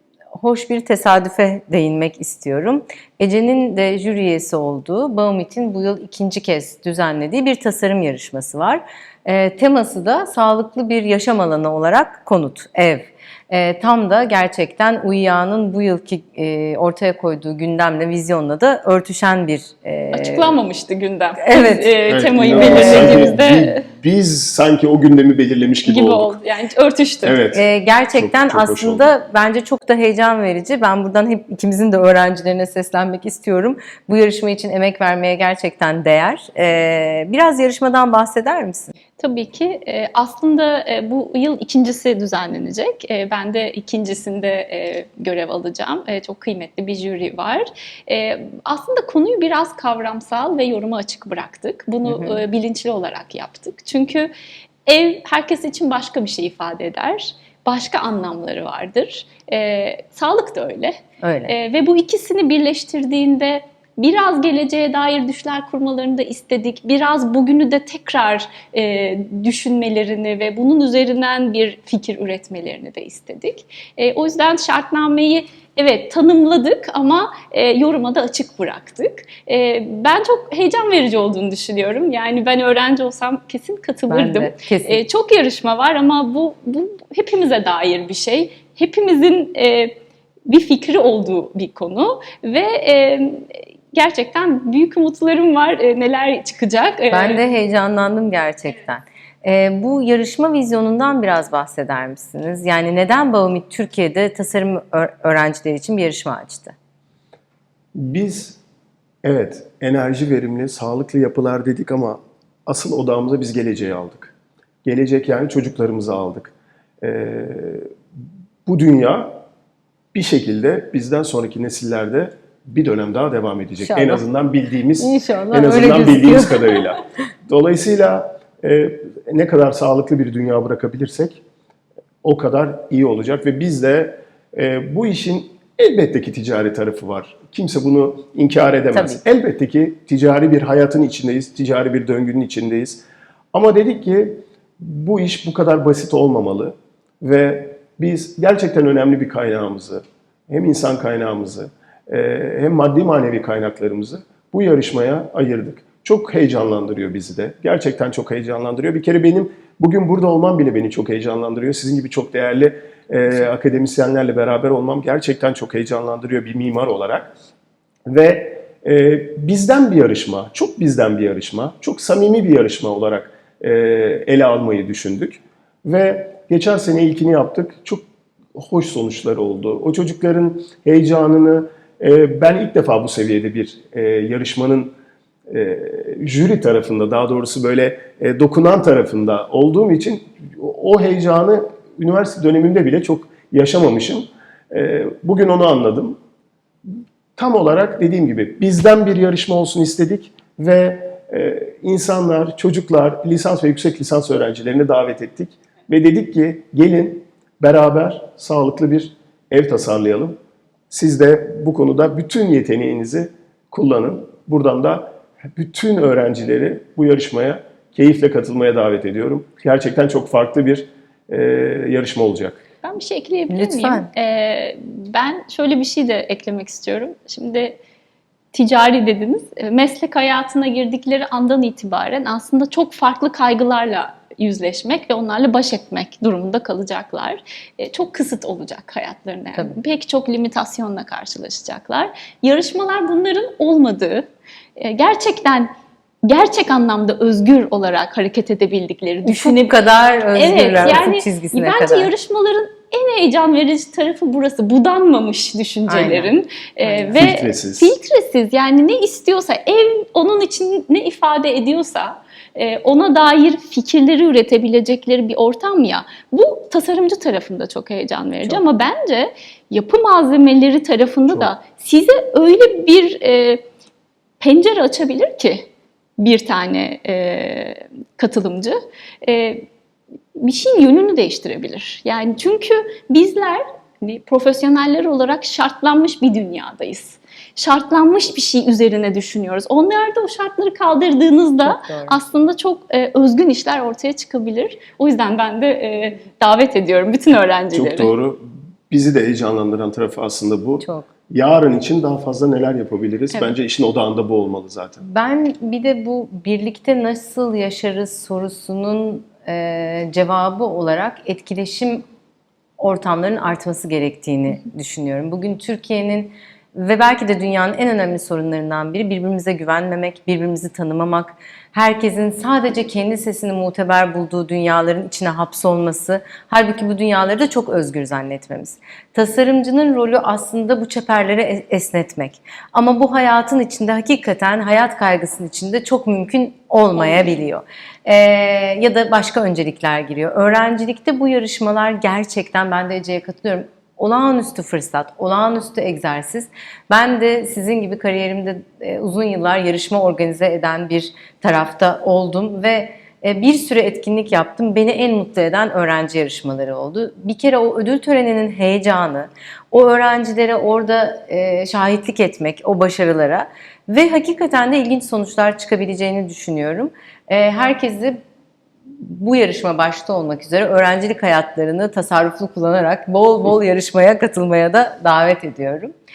hoş bir tesadüfe değinmek istiyorum. Ece'nin de jüri üyesi olduğu Baumit'in bu yıl ikinci kez düzenlediği bir tasarım yarışması var. E, teması da sağlıklı bir yaşam alanı olarak konut, ev. E, tam da gerçekten UİA'nın bu yılki e, ortaya koyduğu gündemle, vizyonla da örtüşen bir e, Açıklanmamıştı gündem. Evet. Biz, e, Evet, temayı ya, belirlediğimizde bir, biz sanki o gündemi belirlemiş gibi, gibi olduk. oldu. Yani örtüştü. Evet. Ee, gerçekten Çok- çok aslında bence çok da heyecan verici. Ben buradan hep ikimizin de öğrencilerine seslenmek istiyorum. Bu yarışma için emek vermeye gerçekten değer. Ee, biraz yarışmadan bahseder misin? Tabii ki. E, aslında e, bu yıl ikincisi düzenlenecek. E, ben de ikincisinde e, görev alacağım. E, çok kıymetli bir jüri var. E, aslında konuyu biraz kavramsal ve yoruma açık bıraktık. Bunu Hı hı. e, bilinçli olarak yaptık. Çünkü ev herkes için başka bir şey ifade eder. Başka anlamları vardır. E, sağlık da öyle. Öyle. E, ve bu ikisini birleştirdiğinde biraz geleceğe dair düşler kurmalarını da istedik. Biraz bugünü de tekrar e, düşünmelerini ve bunun üzerinden bir fikir üretmelerini de istedik. E, o yüzden şartnameyi evet tanımladık ama e, yoruma da açık bıraktık. E, ben çok heyecan verici olduğunu düşünüyorum. Yani ben öğrenci olsam kesin ben katılırdım. de kesin. E, çok yarışma var ama bu, bu hepimize dair bir şey. Hepimizin e, bir fikri olduğu bir konu ve e, gerçekten büyük umutlarım var e, neler çıkacak. E, Ben de heyecanlandım gerçekten. Ee, bu yarışma vizyonundan biraz bahseder misiniz? Yani neden Baumit Türkiye'de tasarım öğrencileri için bir yarışma açtı? Biz evet enerji verimli, sağlıklı yapılar dedik ama asıl odağımıza biz geleceği aldık. Gelecek yani çocuklarımızı aldık. Ee, bu dünya bir şekilde bizden sonraki nesillerde bir dönem daha devam edecek. İnşallah. En azından bildiğimiz İnşallah en azından bildiğimiz kadarıyla. Dolayısıyla e, ne kadar sağlıklı bir dünya bırakabilirsek o kadar iyi olacak ve biz de e, bu işin elbette ki ticari tarafı var. Kimse bunu inkar edemez. Elbette ki ticari bir hayatın içindeyiz, ticari bir döngünün içindeyiz. Ama dedik ki bu iş bu kadar basit olmamalı ve biz gerçekten önemli bir kaynağımızı, hem insan kaynağımızı, hem maddi manevi kaynaklarımızı bu yarışmaya ayırdık. Çok heyecanlandırıyor bizi de. Gerçekten çok heyecanlandırıyor. Bir kere benim bugün burada olmam bile beni çok heyecanlandırıyor. Sizin gibi çok değerli e, akademisyenlerle beraber olmam gerçekten çok heyecanlandırıyor bir mimar olarak. Ve e, bizden bir yarışma, çok bizden bir yarışma, çok samimi bir yarışma olarak e, ele almayı düşündük. Ve geçen sene ilkini yaptık. Çok hoş sonuçları oldu. O çocukların heyecanını e, ben ilk defa bu seviyede bir e, yarışmanın e, jüri tarafında daha doğrusu böyle e, dokunan tarafında olduğum için o heyecanı üniversite dönemimde bile çok yaşamamışım. Bugün onu anladım. Tam olarak dediğim gibi bizden bir yarışma olsun istedik ve insanlar, çocuklar, lisans ve yüksek lisans öğrencilerini davet ettik. Ve dedik ki gelin beraber sağlıklı bir ev tasarlayalım. Siz de bu konuda bütün yeteneğinizi kullanın. Buradan da bütün öğrencileri bu yarışmaya keyifle katılmaya davet ediyorum. Gerçekten çok farklı bir e, yarışma olacak. Ben bir şey ekleyebilir Lütfen. miyim? Ee, ben şöyle bir şey de eklemek istiyorum. Şimdi ticari dediniz. E, Meslek hayatına girdikleri andan itibaren aslında çok farklı kaygılarla yüzleşmek ve onlarla baş etmek durumunda kalacaklar. E, Çok kısıt olacak hayatlarında. Yani. Tabii. Pek çok limitasyonla karşılaşacaklar. Yarışmalar bunların olmadığı, e, gerçekten gerçek anlamda özgür olarak hareket edebildikleri, düşünebilip kadar özgürler, Evet yani çizgisine bence kadar. yarışmaların en heyecan verici tarafı burası. Budanmamış düşüncelerin Ee, Aynen. ve Filtresiz. filtresiz yani ne istiyorsa ev onun için ne ifade ediyorsa e, ona dair fikirleri üretebilecekleri bir ortam ya. Bu tasarımcı tarafında çok heyecan verici Çok. ama bence yapı malzemeleri tarafında Çok. da size öyle bir e, pencere açabilir ki bir tane e, katılımcı. E, bir şeyin yönünü değiştirebilir. Yani çünkü bizler hani profesyoneller olarak şartlanmış bir dünyadayız. Şartlanmış bir şey üzerine düşünüyoruz. Onlar da o şartları kaldırdığınızda Çok aslında çok e, özgün işler ortaya çıkabilir. O yüzden ben de e, davet ediyorum bütün öğrencileri. Çok doğru. Bizi de heyecanlandıran tarafı aslında bu. Çok. Yarın için daha fazla neler yapabiliriz? Evet. Bence işin odağında bu olmalı zaten. Ben bir de bu birlikte nasıl yaşarız sorusunun e, cevabı olarak etkileşim ortamlarının artması gerektiğini düşünüyorum. Bugün Türkiye'nin Ve belki de dünyanın en önemli sorunlarından biri birbirimize güvenmemek, birbirimizi tanımamak, herkesin sadece kendi sesini muteber bulduğu dünyaların içine hapsolması, halbuki bu dünyaları da çok özgür zannetmemiz. Tasarımcının rolü aslında bu çeperleri esnetmek. Ama bu hayatın içinde hakikaten hayat kaygısının içinde çok mümkün olmayabiliyor. Ee, ya da başka öncelikler giriyor. Öğrencilikte bu yarışmalar gerçekten ben de Ece'ye katılıyorum olağanüstü fırsat, olağanüstü egzersiz. Ben de sizin gibi kariyerimde e, uzun yıllar yarışma organize eden bir tarafta oldum ve e, bir sürü etkinlik yaptım. Beni en mutlu eden öğrenci yarışmaları oldu. Bir kere o ödül töreninin heyecanı, o öğrencilere orada e, şahitlik etmek, o başarılara ve hakikaten de ilginç sonuçlar çıkabileceğini düşünüyorum. Herkesi bu yarışma başta olmak üzere öğrencilik hayatlarını tasarruflu kullanarak bol bol yarışmaya katılmaya da davet ediyorum.